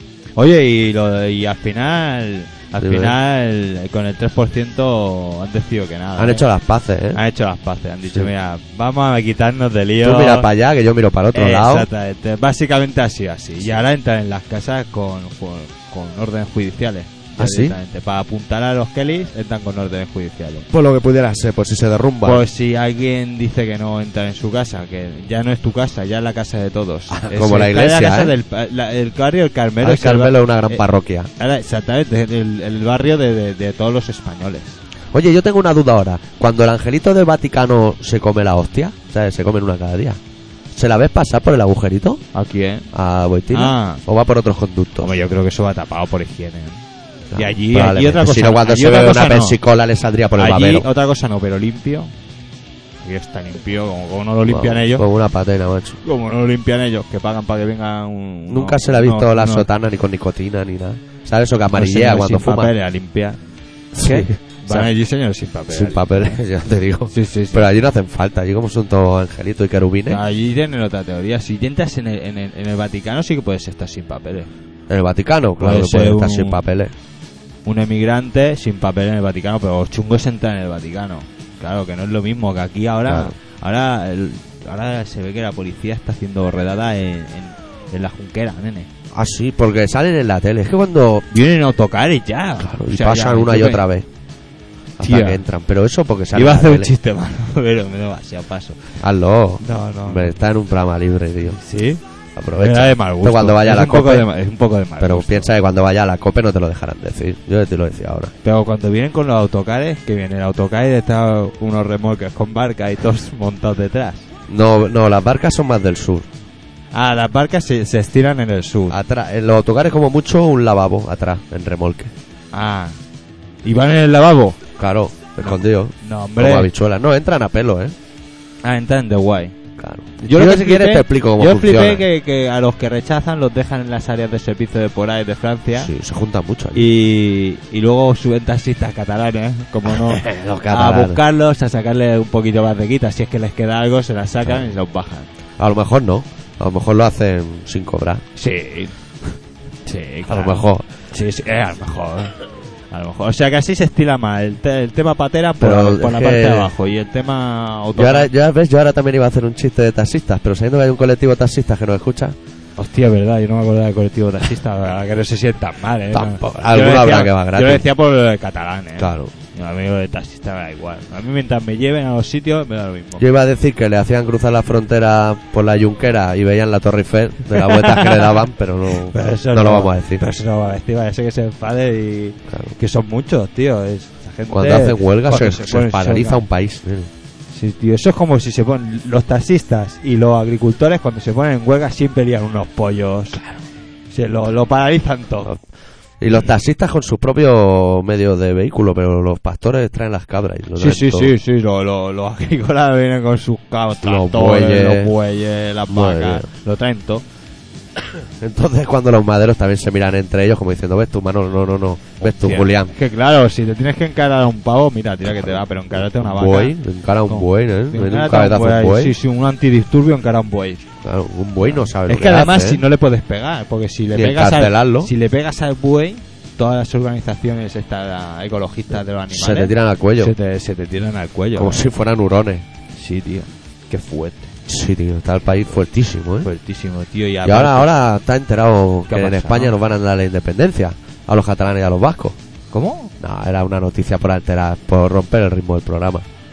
Oye, y, lo, y al final, al Dime. final, con el 3% han decidido que nada. Han ¿eh? hecho las paces, ¿eh? Han hecho las paces, han dicho, Sí. mira, vamos a quitarnos de lío. Tú mira para allá, que yo miro para otro lado. Exactamente, básicamente ha sido así. Y ahora entran en las casas con, con, con órdenes judiciales. ¿Ah, sí? Directamente. Para apuntar a los Kellys, entran con órdenes judiciales. Por Pues lo que pudiera ser, por si se derrumba. Pues si alguien dice que no entra en su casa, que ya no es tu casa, ya es la casa de todos. Ah, Es- como la está en iglesia, casa ¿eh? del pa- la- el barrio del Carmelo. Ah, es el Carmelo bar- es una gran eh, parroquia. ahora, exactamente, el, el barrio de, de- de todos los españoles. Oye, yo tengo una duda ahora. Cuando el angelito del Vaticano se come la hostia, o sea, se comen una cada día, ¿se la ves pasar por el agujerito Aquí, ¿eh? a Boitina? Ah. ¿O va por otros conductos? Hombre, yo creo que eso va tapado por higiene. ¿eh? Claro, y allí- probablemente. allí otra cosa Si no, cuando no, allí se otra ve cosa una no. persicola le saldría por el Allí, babero. otra cosa no, pero limpio. Aquí está limpio, como, como no lo limpian Vamos, ellos. Con pues una patena, macho. Como no lo limpian ellos, que pagan para que venga un... Nunca no, se le ha no, visto la no, sotana ni con nicotina ni nada. ¿Sabes eso que no, amarillea señores cuando sin fuma? papeles a limpiar. Sí. ¿Qué? Van allí señores sin papel. Sin papeles, ya te digo. Sí, sí, sí. Pero allí no hacen falta, allí como son todos angelitos y querubines. Allí tienen otra teoría. Si entras en el, en el- en el Vaticano, sí que puedes estar sin papeles. En el Vaticano, claro, Puede que pueden ser estar un- sin papeles. Un emigrante sin papeles en el Vaticano, pero los chungos entran en el Vaticano. Claro, que no es lo mismo que aquí ahora. Claro. Ahora el- ahora se ve que la policía está haciendo redada en, en- en la junquera, nene. Ah, sí, porque salen en la tele. Es que cuando. Vienen autocares ya. Claro, y O sea, pasan ya, una y yo otra pe- vez. hasta Hostia. que entran. Pero eso porque sale. Iba a la hacer un tele. chiste malo, pero me da demasiado paso. Hazlo. No, no. Hombre, está en un programa libre, tío. ¿Sí? Era Aprovecha. de mal gusto. cuando vaya es la un poco copa- de ma- Es un poco de mal Pero gusto. piensa que cuando vaya a la COPE no te lo dejarán decir. Yo te lo decía ahora. Pero cuando vienen con los autocares, que viene el autocar y está unos remolques con barca y todos montados detrás. No, no, las barcas son más del sur. Ah, las barcas se, se estiran en el sur. Atrás, en los autocares como mucho un lavabo atrás, en remolque. Ah. ¿Y van en el lavabo? Claro, escondido. No, Como hombre. habichuelas. No, entran a pelo, ¿eh? Ah, entran de guay. Claro. si quieres te explico cómo Yo funciona. flipé que, que a los que rechazan los dejan en las áreas de servicio de por ahí de Francia. Sí, se juntan mucho allí. Y, y luego suben taxistas catalanes, como no, Los a catalanes. buscarlos, a sacarle un poquito más de quita. Si es que les queda algo, se la sacan y los bajan. A lo mejor no. A lo mejor lo hacen sin cobrar. Sí. Sí, A claro. lo mejor. Sí, sí, eh, a lo mejor. A lo mejor. O sea que así se estila más el, te- el tema patera por, Pero por la es parte que- de abajo y el tema Yo autocar. ahora, yo, ahora- ¿ves? yo ahora también iba a hacer un chiste de taxistas, pero sabiendo que hay un colectivo de taxistas que nos escucha, Eh. Hostia, verdad, yo no me acuerdo del colectivo taxista, la verdad que no se sientan mal, eh. Tampoco. Yo Alguno decía- habrá que va gratis. Yo decía por lo de catalán, eh. claro. A mí lo de taxista me da igual. A mí mientras me lleven a los sitios me da lo mismo. Yo iba a decir que le hacían cruzar la frontera por la Yunquera y veían la Torre Eiffel de las vueltas que le daban, pero no, Pero eso no, lo vamos a decir. Pero eso no lo vamos a decir, vaya a ser que se enfade y. Claro. Que son muchos, tío. es- esa gente- Cuando hacen huelga se, cuando se, ponen- paraliza un país. tío. Sí, tío, eso es como si se ponen los taxistas y los agricultores cuando se ponen en huelga siempre lían unos pollos. Se lo, lo paralizan todo. Y los taxistas con sus propios medios de vehículo, pero los pastores traen las cabras. Y lo Sí, traen sí, todo. sí, sí, lo- lo- los agrícolas vienen con sus cabras, Los los bueyes. bueyes, los bueyes, las Madre vacas, lo traen todo. Entonces cuando los maderos también se miran entre ellos como diciendo, ves tú, Manolo, no, no, no, ves tú, Tío, Julián. Es que claro, si te tienes que encarar a un pavo, mira, tira que te va, pero encararte a una vaca. Buey, encara un No. buey, ¿eh? Tío, Mete un encárate a cabezazo a un buey. Sí, sí, un antidisturbio encara a un buey. Claro, un buey no sabe lo ¿eh? Es que además si no le puedes pegar, porque si le Ni pegas encarcelarlo. al, si le pegas al buey, todas las organizaciones estas ecologistas de los animales se te tiran al cuello, ¿eh? se te, se te tiran al cuello. como ¿eh? si fueran hurones. Sí, tío. Qué fuerte, Sí, tío, está el país fuertísimo, ¿eh? fuertísimo, tío. y Y, Pues, aparte- ahora, ahora está enterado ¿Qué que ha en pasado? España nos van a dar la independencia, a los catalanes y a los vascos. ¿Cómo? No, era una noticia por alterar, por romper el ritmo del programa.